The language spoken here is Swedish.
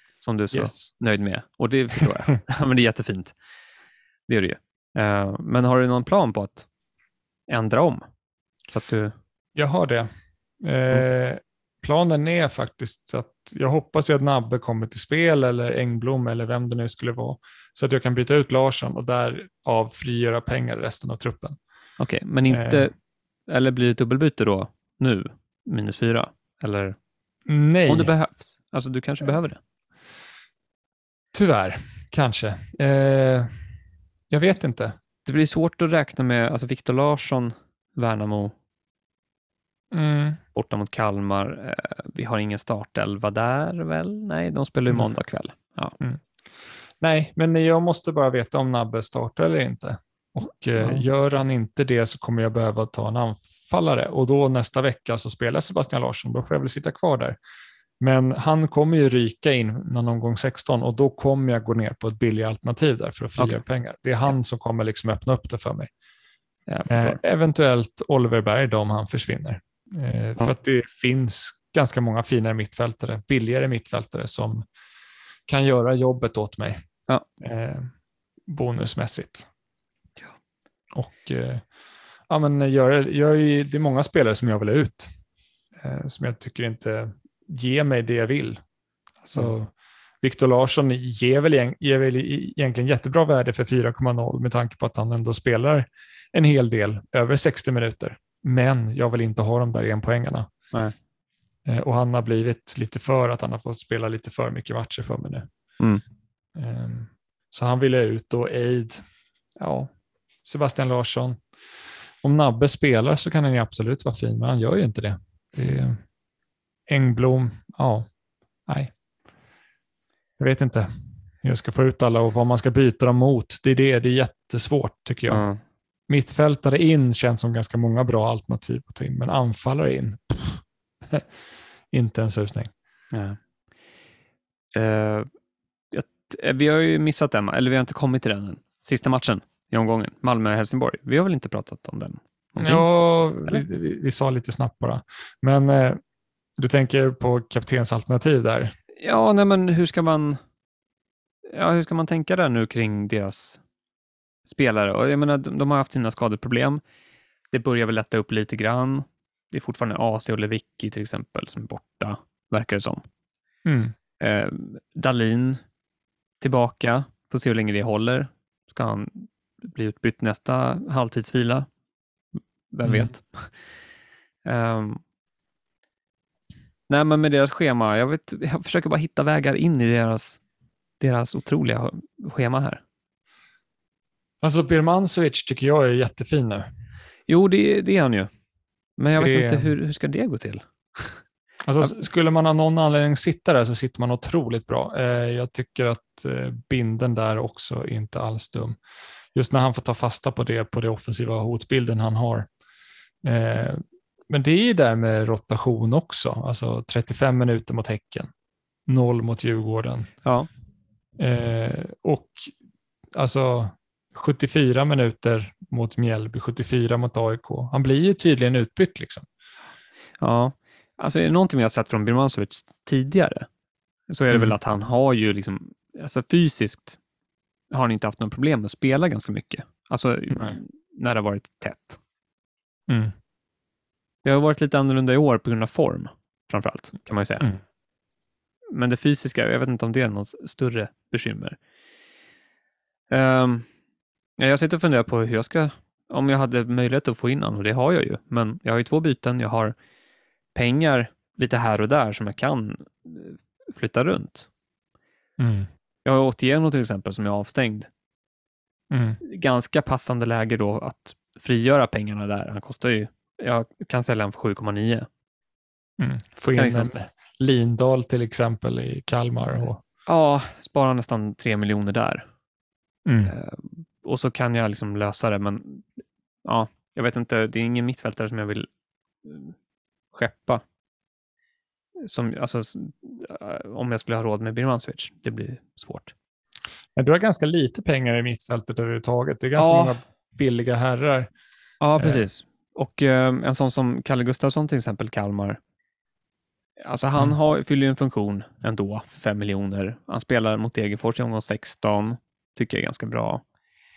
som du är så Yes. nöjd med. Och det förstår jag. Ja, men det är jättefint. Det är det ju. Eh, men har du någon plan på att ändra om? Så att du... Jag har det. Eh, planen är faktiskt att jag hoppas ju att Nabbe kommer till spel eller Engblom eller vem det nu skulle vara. Så att jag kan byta ut Larsson och därav frigöra pengar i resten av truppen. Okej, men inte... Eh. Eller blir det dubbelbyte då, nu, minus fyra? Eller Nej, om det behövs? Alltså, du kanske behöver det. Tyvärr. Kanske. Eh, jag vet inte. Det blir svårt att räkna med alltså Viktor Larsson, Värnamo, Mm. borta mot Kalmar. Eh, vi har ingen startelva där väl? Nej, de spelar ju måndag kväll. Ja. Nej, men jag måste bara veta om Nabbe startar eller inte. Och eh, gör han inte det så kommer jag behöva ta en anfallare och då nästa vecka så spelar Sebastian Larsson. Då får jag väl sitta kvar där. Men han kommer ju ryka in någon omgång 16 och då kommer jag gå ner på ett billigare alternativ där för att frigöra Okej. pengar. Det är han som kommer liksom öppna upp det för mig. Eh, eventuellt Oliver Berg då om han försvinner. Eh, Ja. För att det finns ganska många finare mittfältare, billigare mittfältare som kan göra jobbet åt mig Ja. eh, bonusmässigt. Ja. Och eh, ja, men gör, gör, det är många spelare som jag vill ha ut, eh, som jag tycker inte ger mig det jag vill. Alltså, Mm. Viktor Larsson ger väl, ger väl e- egentligen jättebra värde för 4,0 med tanke på att han ändå spelar en hel del, över 60 minuter. Men jag vill inte ha de där enpoängarna. Nej. Eh, Och han har blivit lite för att han har fått spela lite för mycket matcher för mig nu. Mm. Ehm, Så han ville ut och Aid, ja, Sebastian Larsson. Om Nabbe spelar så kan han ju absolut vara fin, men han gör ju inte det. det är Engblom, ja, nej. Jag vet inte hur jag ska få ut alla och vad man ska byta dem mot. Det är det, det är jättesvårt tycker jag. Ja. Mittfältare in känns som ganska många bra alternativ att ta in, men anfallare in, pff, inte en susning. Ja. Eh, jag- eh, vi har ju missat den, eller vi har inte kommit till den än. Sista matchen i omgången, Malmö-Helsingborg. Vi har väl inte pratat om den? Någonting? Ja, vi, vi, vi sa lite snabbt bara. Men eh, du tänker på kaptensalternativ där. Ja, nej men hur ska man ja, hur ska man tänka där nu kring deras spelare? Och jag menar, de, de har haft sina skadeproblem. Det börjar väl lätta upp lite grann. Det är fortfarande AC och Lewicki till exempel som är borta, verkar det som. Mm. Eh, Dalin tillbaka. Får se hur länge det håller. Ska han bli utbytt nästa halvtidsvila? Vem Mm. vet? Ehm, nej, men med deras schema, jag, vet, jag försöker bara hitta vägar in i deras, deras otroliga schema här. Alltså Birmancevic tycker jag är jättefin nu. Jo, det, det är han ju. Men jag vet Det- inte, hur, hur ska det gå till? Alltså, skulle man av någon anledning sitta där så sitter man otroligt bra. Eh, jag tycker att eh, binden där också är inte alls dum. Just när han får ta fasta på det, på det offensiva hotbilden han har. Men det är ju där med rotation också. Alltså 35 minuter mot Häcken, 0 mot Djurgården. Ja, Eh, och alltså 74 minuter mot Mjällby, 74 mot AIK. Han blir ju tydligen utbytt liksom. ja. Alltså är det någonting vi har sett från Birmancevic tidigare så är det väl Mm. att han har ju liksom, alltså fysiskt har han inte haft något problem med att spela ganska mycket. Alltså Nej. när det har varit tätt. Mm. Det har varit lite annorlunda i år på grund av form, framförallt, kan man ju säga. Mm. Men det fysiska, jag vet inte om det är något större bekymmer. Um, jag sitter och funderar på hur jag ska, om jag hade möjlighet att få in honom, och det har jag ju, men jag har ju två byten, jag har pengar lite här och där som jag kan eh, flytta runt. Mm. Jag har Otieno till exempel som är avstängd. Mm. Ganska passande läge då att frigöra pengarna där. Han kostar ju, jag kan sälja honom för 7,9. Mm. Få in liksom. en Lindahl till exempel i Kalmar. Och, Ja, spara nästan 3 miljoner där. mm. Eh, och så kan jag liksom lösa det, men ja, jag vet inte, det är ingen mittfältare som jag vill eh, skeppa. Som, alltså, eh, om jag skulle ha råd med Birmancevic, det blir svårt. Men du har ganska lite pengar i mittfältet överhuvudtaget. Det är ganska Ja. många billiga herrar. Ja, precis. Och eh, en sån som Kalle Gustafsson till exempel, Kalmar, Alltså han Mm. har, fyller ju en funktion ändå, 5 miljoner. Han spelar mot Degerfors i omgång 16, tycker jag är ganska bra.